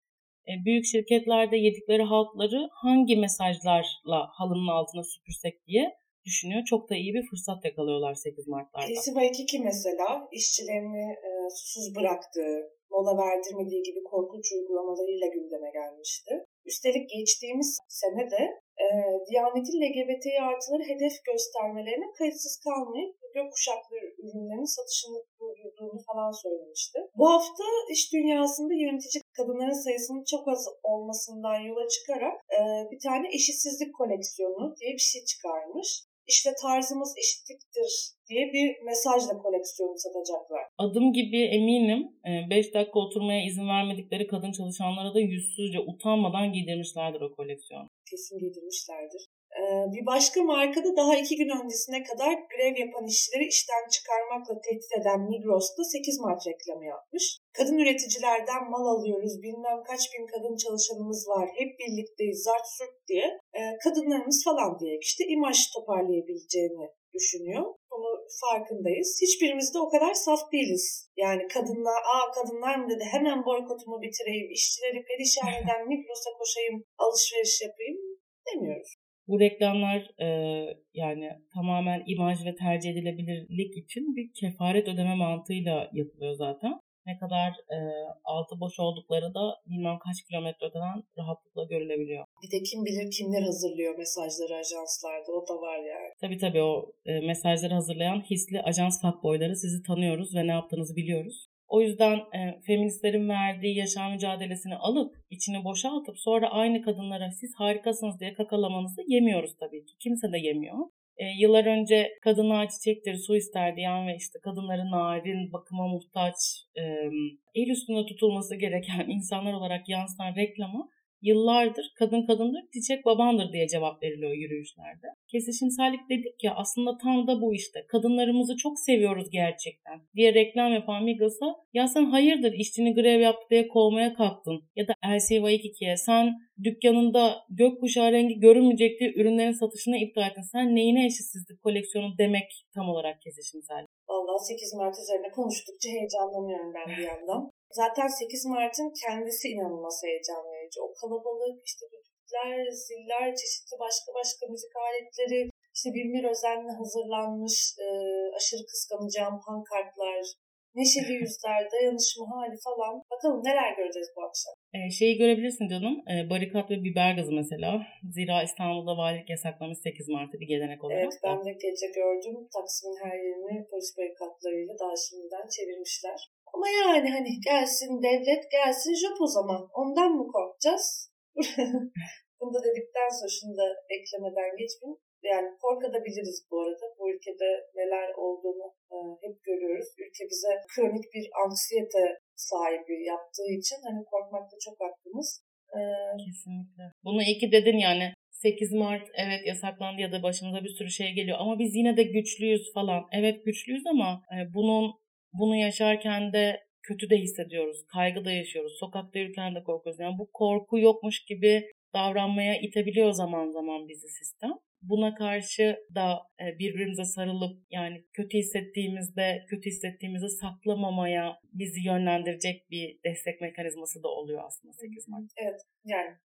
E, büyük şirketlerde yedikleri halkları hangi mesajlarla halının altına süpürsek diye düşünüyor. Çok da iyi bir fırsat yakalıyorlar 8 Mart'larda. Kesiba 2 mesela işçilerini e, susuz bıraktığı, mola verdirmediği gibi korkunç uygulamalarıyla gündeme gelmişti. Üstelik geçtiğimiz sene de e, Diyanet'in LGBT artıları hedef göstermelerine kayıtsız kalmayıp gökkuşaklı ürünlerin satışını durdurduğunu falan söylemişti. Bu hafta iş dünyasında yönetici kadınların sayısının çok az olmasından yola çıkarak e, bir tane eşitsizlik koleksiyonu diye bir şey çıkarmış işte tarzımız eşitliktir diye bir mesajla koleksiyonu satacaklar. Adım gibi eminim 5 e, dakika oturmaya izin vermedikleri kadın çalışanlara da yüzsüzce utanmadan giydirmişlerdir o koleksiyonu. Kesin giydirmişlerdir. Ee, bir başka markada daha iki gün öncesine kadar grev yapan işçileri işten çıkarmakla tehdit eden Migros'ta 8 Mart reklamı yapmış. Kadın üreticilerden mal alıyoruz, bilmem kaç bin kadın çalışanımız var, hep birlikteyiz, zart sürt diye e, kadınlarımız falan diye işte imaj toparlayabileceğini düşünüyor. Bunu farkındayız. Hiçbirimiz de o kadar saf değiliz. Yani kadınlar, aa kadınlar mı dedi hemen boykotumu bitireyim, işçileri perişan eden Migros'a koşayım, alışveriş yapayım demiyoruz. Bu reklamlar e, yani tamamen imaj ve tercih edilebilirlik için bir kefaret ödeme mantığıyla yapılıyor zaten. Ne kadar e, altı boş oldukları da bilmem kaç kilometre öteden rahatlıkla görülebiliyor. Bir de kim bilir kimler hazırlıyor mesajları ajanslarda o da var yani. Tabii tabii o e, mesajları hazırlayan hisli ajans fuckboyları sizi tanıyoruz ve ne yaptığınızı biliyoruz. O yüzden e, feministlerin verdiği yaşam mücadelesini alıp içini boşaltıp sonra aynı kadınlara siz harikasınız diye kakalamanızı yemiyoruz tabii ki. Kimse de yemiyor. E, yıllar önce kadınlar çiçektir, su ister diyen ve işte kadınların narin, bakıma muhtaç, e, el üstünde tutulması gereken insanlar olarak yansıtan reklama yıllardır kadın kadındır, çiçek babandır diye cevap veriliyor yürüyüşlerde. Kesişimsellik dedik ya aslında tam da bu işte. Kadınlarımızı çok seviyoruz gerçekten diye reklam yapan Migros'a ya sen hayırdır işçini grev yaptı diye kovmaya kalktın. Ya da LCY2'ye sen dükkanında gökkuşağı rengi görünmeyecek diye ürünlerin satışını iptal ettin. Sen neyine eşitsizlik koleksiyonu demek tam olarak kesişimsellik. Vallahi 8 Mart üzerine konuştukça heyecanlanıyorum ben bir yandan. Zaten 8 Mart'ın kendisi inanılmaz heyecan verici. O kalabalık, işte düdükler, ziller, çeşitli başka başka müzik aletleri, işte bir özenle hazırlanmış e, aşırı kıskanacağım pankartlar, neşeli yüzler, dayanışma hali falan. Bakalım neler göreceğiz bu akşam. E, şeyi görebilirsin canım. E, barikat ve biber gazı mesela. Zira İstanbul'da valilik yasaklamış 8 Mart'ı bir gelenek olarak. Evet ben de gece gördüm. Taksim'in her yerini polis barikatlarıyla daha şimdiden çevirmişler. Ama yani hani gelsin devlet gelsin JOP o zaman. Ondan mı korkacağız? Bunu da dedikten sonra şunu da eklemeden geçmeyeyim. Yani korkabiliriz bu arada. Bu ülkede neler olduğunu e, hep görüyoruz. Ülke bize kronik bir anksiyete sahibi yaptığı için hani korkmakta çok hakkımız. Ee, Kesinlikle. Bunu iyi ki dedin yani. 8 Mart evet yasaklandı ya da başımıza bir sürü şey geliyor ama biz yine de güçlüyüz falan. Evet güçlüyüz ama e, bunun bunu yaşarken de kötü de hissediyoruz. Kaygı da yaşıyoruz. Sokakta yürürken de korkuyoruz. Yani bu korku yokmuş gibi davranmaya itebiliyor zaman zaman bizi sistem. Buna karşı da e, birbirimize sarılıp yani kötü hissettiğimizde kötü hissettiğimizi saklamamaya bizi yönlendirecek bir destek mekanizması da oluyor aslında 8 Mart. Evet yani